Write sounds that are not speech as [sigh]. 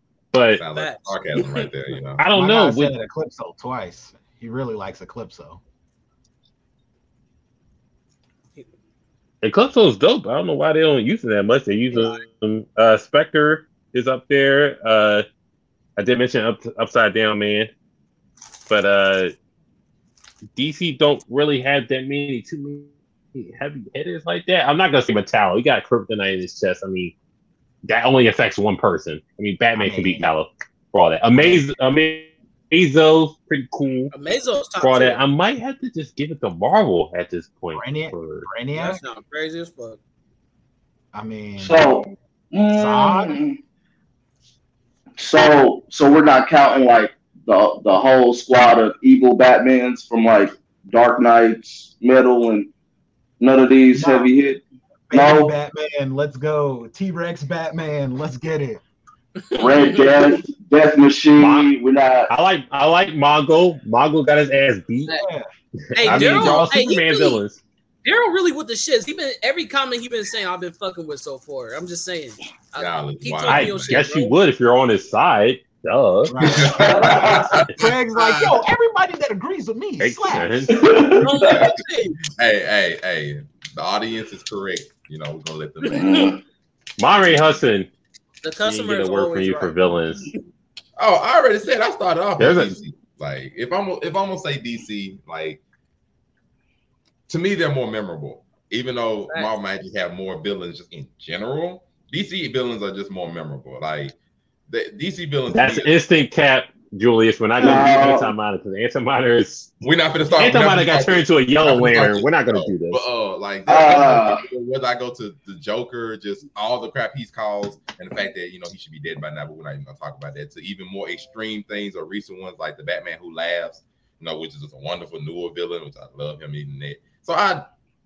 But Sounds like Facts. sarcasm right there, you know. [laughs] I don't My know. guy With, said Eclipso twice. He really likes Eclipso. Eclipso's dope. I don't know why they don't use it that much. They use them. Uh, Spectre is up there. Uh, I did mention up, Upside Down Man, but uh, DC don't really have that many too many heavy hitters like that. I'm not gonna say Metallo. He got kryptonite in his chest. I mean, that only affects one person. I mean, Batman can beat Metallo for all that. Amazing, Amazo's pretty cool. Amazo's top For all that. I might have to just give it to Marvel at this point. Brainiac, for- That Brainiac. sounds crazy as fuck. I mean, So, mm, so, so we're not counting like the the whole squad of evil Batmans from like Dark Nights, Metal, and none of these No. heavy hit. Baby No. Batman, let's go. T Rex Batman, let's get it. Red [laughs] Death, Death Machine. We're not. I like I like Mongo. Mongo got his ass beat. Hey, [laughs] I mean, Daryl, y'all hey, he Superman really- villains. Daryl really with the shits. He been every comment he been saying. I've been fucking with so far. I'm just saying. I, Golly, he wow. I your shit, guess bro. you would if you're on his side. Duh. [laughs] Craig's like, yo, everybody that agrees with me Makes slaps. sense. Don't let me say. hey, hey, hey. The audience is correct. You know, we're gonna let them. [laughs] know. Monterey Hudson. The You customer get is a word for always you for villains. Oh, I already said I started off There's with a- DC. Like, if I'm if I'm gonna say DC, like to me, they're more memorable. Even though Facts. Marvel might just have more villains just in general, DC villains are just more memorable. Like the DC villains. That's me, instant cap, Julius. We're not gonna do No. anti-monitor because anti-monitor is we're not gonna start. anti-monitor gonna got turned into a yellow we're not gonna lantern. We're not gonna this, do this. But uh, like Uh. whether I go to the Joker, just all the crap he's caused, and the fact that you know he should be dead by now, but we're not even gonna talk about that. To even more extreme things or recent ones like the Batman Who Laughs, you know, which is just a wonderful newer villain, which I love him even that. So I